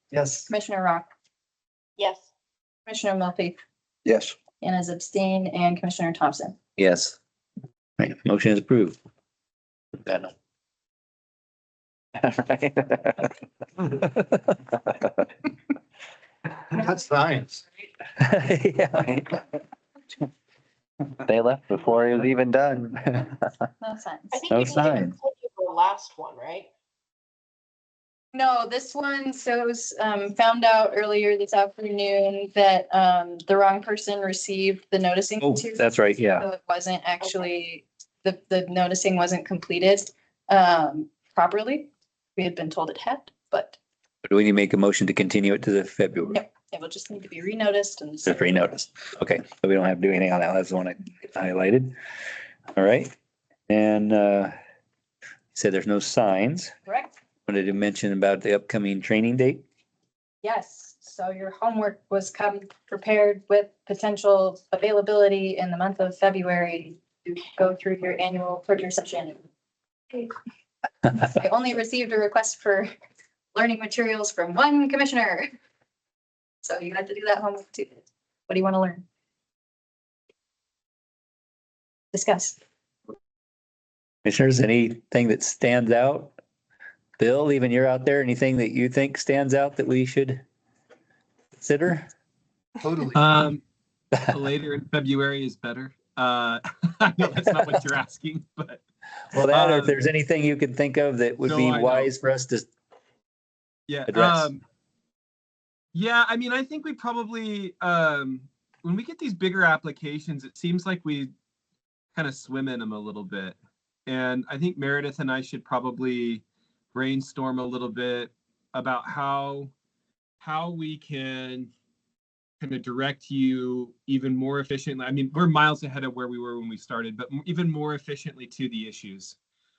Yes. Commissioner Rock, yes, Commissioner Murphy, Yes. and is abstained, and Commissioner Thompson. Yes. All Right, motion is approved. That no. That's science. Yeah. They left before he was even done. No sense. I think No we didn't even sign. take it for the last one, right? No, this one, so it was um, found out earlier this afternoon that um, the wrong person received the noticing. Oh, material, that's right, yeah. So it wasn't actually, the, the noticing wasn't completed um, properly. We had been told it had, but Do we need to make a motion to continue it to the February? it will just need to be renoticed and. It's a free notice. Okay, so we don't have to do anything on that. That's the one I highlighted. All right, and uh, you said there's no signs. Correct. Wanted to mention about the upcoming training date. Yes, so your homework was come prepared with potential availability in the month of February to go through your annual purger session. I only received a request for learning materials from one commissioner. So you had to do that homework too. What do you want to learn? Discuss. Commissioners, anything that stands out? Bill, even you're out there, anything that you think stands out that we should consider? Totally. Um, later in February is better. Uh, I know that's not what you're asking, but Well, that, or if Um, there's anything you could think of that would no, be I know. wise for us to, yeah. Address. Um, yeah, I mean, I think we probably um, when we get these bigger applications, it seems like we kind of swim in them a little bit, and I think Meredith and I should probably brainstorm a little bit about how how we can kind of direct you even more efficiently. I mean, we're miles ahead of where we were when we started, but m- even more efficiently to the issues.